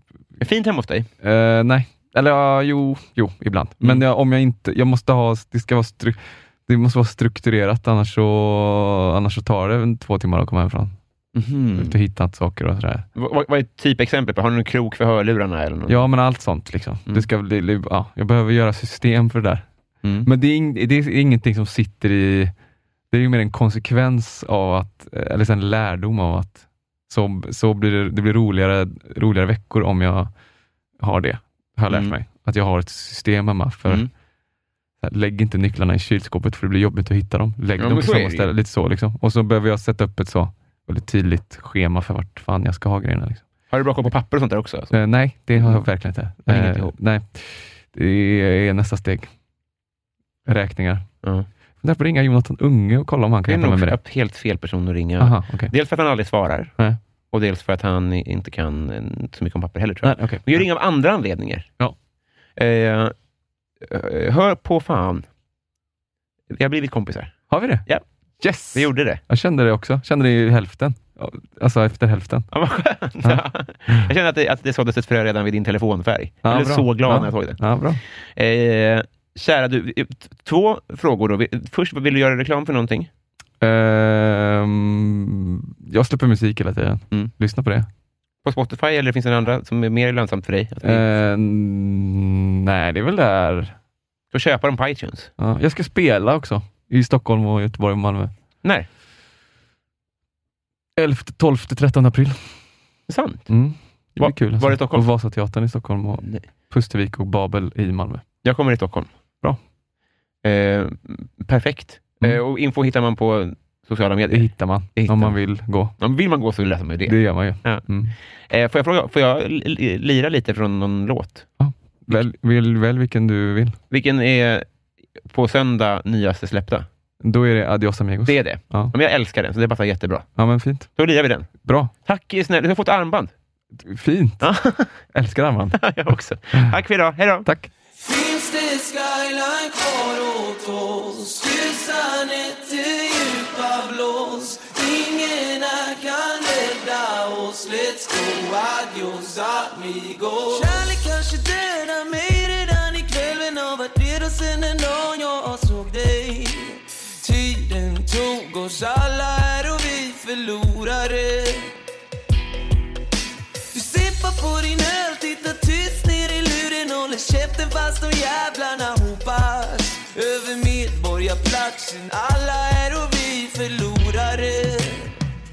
Fint hemma hos dig. Eh, nej, eller ja, jo, jo, ibland. Mm. Men jag, om jag inte... Jag måste ha... Det ska vara stru, det måste vara strukturerat, annars så, annars så tar det en två timmar att komma hemifrån. Mm. Ut och hitta saker och sådär. V- Vad, vad är ett typexempel på? Har du någon krok för hörlurarna? Eller något? Ja, men allt sånt. Liksom. Mm. Det ska, bli- bli- ja, jag behöver göra system för det där. Mm. Men det är, ing, det är ingenting som sitter i... Det är ju mer en konsekvens av att, eller en lärdom av att så, så blir det, det blir roligare, roligare veckor om jag har det, har jag lärt Mm. mig. att jag har ett system hemma för Mm. så här, lägg inte nycklarna i kylskåpet för det blir jobbigt att hitta dem. Lägg Ja, dem men på så är samma det ju. ställe. Lite så liksom. Och så behöver jag sätta upp ett så väldigt tydligt schema för vart fan jag ska ha grejerna. Liksom. Har du bra koll på papper och sånt där också? Alltså? Eh, nej, det har jag verkligen inte. Hänger inte Eh, ihop. nej, det är nästa steg. Räkningar. Ja. Där får ringa Jonathan Unge och kolla om han Det kan är hjälpa mig nog med det. helt fel person att ringa. Aha, okej. Dels för att han aldrig svarar Nej. och dels för att han inte kan eh, så mycket om papper heller, tror jag. Nej, okej. Men jag ringer av andra anledningar. Ja. Eh, eh, hör på fan. Vi har blivit kompisar. Har vi det? Ja. Yes! Vi gjorde det. Jag kände det också. Kände det i hälften. Alltså efter hälften. Ja, vad skönt. Ja. Jag kände att det, att det såddes ett frö redan vid din telefonfärg. Ja, jag blev bra. så glad Ja. när jag såg det. Ja, bra. Eh, kära du, eh, t- två frågor då. Vi- Först, vill du göra reklam för någonting? Ehm, jag släpper musik hela tiden. Mm. Lyssna på det. På Spotify eller finns det några andra som är mer lönsamt för dig? Att vi Eh. Ehm, nej, det är väl där. ska köpa dem på iTunes? Ja, jag ska spela också i Stockholm, och Göteborg och Malmö. Nej, 11, 12, 13 april. det är sant. Mm. Det blir Va- kul. var det i Stockholm? Och Vasateatern i Stockholm och Nej. Pustervik och Babel i Malmö. Jag kommer i Stockholm. Bra. Eh, perfekt. Mm. Eh, och info hittar man på sociala Det medier. hittar man Det hittar om man man. vill gå. Om vill man gå så läser man ju det. Det gör man ju. Ja. Mm. Eh, får jag, fråga, får jag li- li- lira lite från någon låt? Välj, välj, välj vilken du vill. Vilken är på söndag nyaste släppta? Då är det Adios Amigos. Det är det. Ja. Men jag älskar den, så det passar jättebra. Ja, men fint. Då lirar vi den. Bra. Tack snälla, du har fått armband. Fint. Ja. Älskar armband. jag också. Tack för idag, hej då. Tack. Finns det skyline kvar åt oss? Ljusa nätter, djupa blås Ingen här kan rädda oss Let's go, adios amigos Kärlek kanske dödar mig redan ikväll Men har varit redo sen den dagen jag såg dig Tiden tog oss alla här och vi förlorade du sippar på din öl, tittar tyst ner i luren Håller käften fast de jävlarna hopas Över Medborgarplatsen, alla är och vi förlorare